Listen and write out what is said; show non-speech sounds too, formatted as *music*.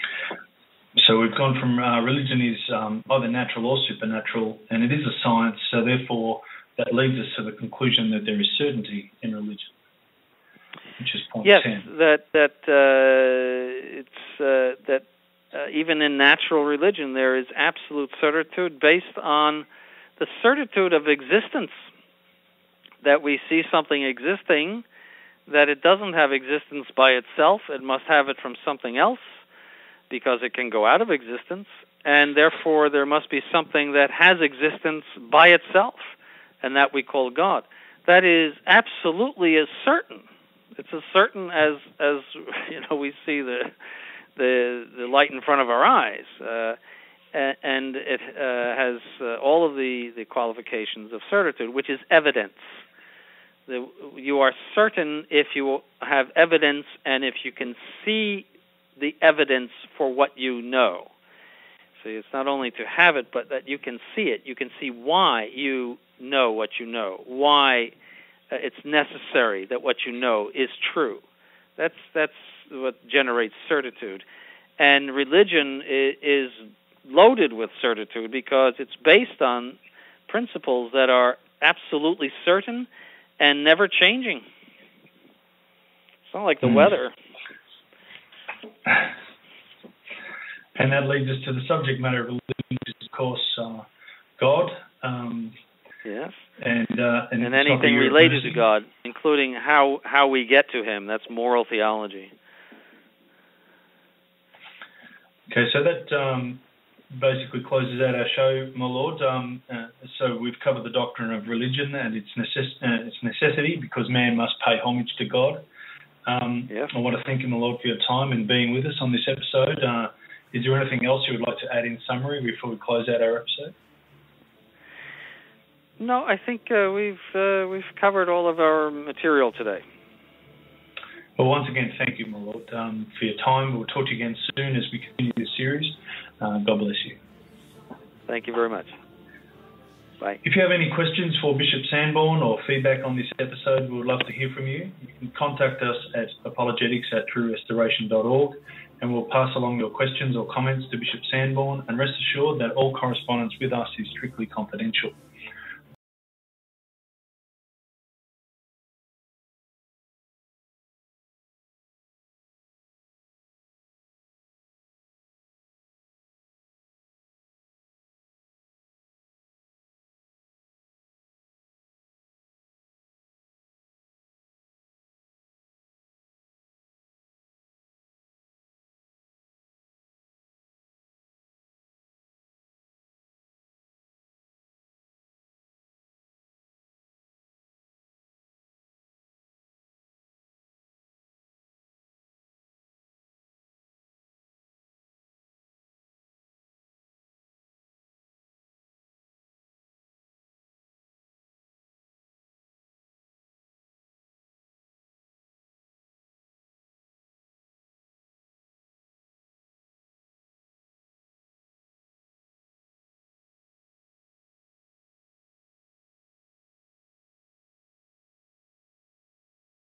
So we've gone from uh, religion is um, either natural or supernatural, and it is a science. So therefore, that leads us to the conclusion that there is certainty in religion, which is point yes, 10. that that uh, it's uh, that uh, even in natural religion there is absolute certitude based on the certitude of existence. That we see something existing, that it doesn't have existence by itself; it must have it from something else because it can go out of existence, and therefore there must be something that has existence by itself, and that we call God. That is absolutely as certain. It's as certain as as *laughs* you know we see the the the light in front of our eyes, uh, and it uh, has uh, all of the the qualifications of certitude, which is evidence. The, you are certain if you have evidence and if you can see the evidence for what you know. See, it's not only to have it, but that you can see it. You can see why you know what you know, why uh, it's necessary that what you know is true. That's that's what generates certitude, and religion is loaded with certitude because it's based on principles that are absolutely certain and never changing. It's not like the mm. weather. And that leads us to the subject matter of religion, which is, of course, uh, God. Um, yes. And, uh, and, and anything related to God, including how, how we get to Him. That's moral theology. Okay, so that um, basically closes out our show, my lord. Um, uh, so we've covered the doctrine of religion and its, necess- uh, its necessity because man must pay homage to God. Um. I want to thank you, my Lord, for your time and being with us on this episode. Uh, is there anything else you would like to add in summary before we close out our episode? No, I think uh, we've uh, we've covered all of our material today. Well, once again, thank you, my Lord, um, for your time. We'll talk to you again soon as we continue this series. Uh, God bless you. Thank you very much. Bye. If you have any questions for Bishop Sanborn or feedback on this episode, we would love to hear from you. You can contact us at apologetics at truerestoration.org and we'll pass along your questions or comments to Bishop Sanborn and rest assured that all correspondence with us is strictly confidential.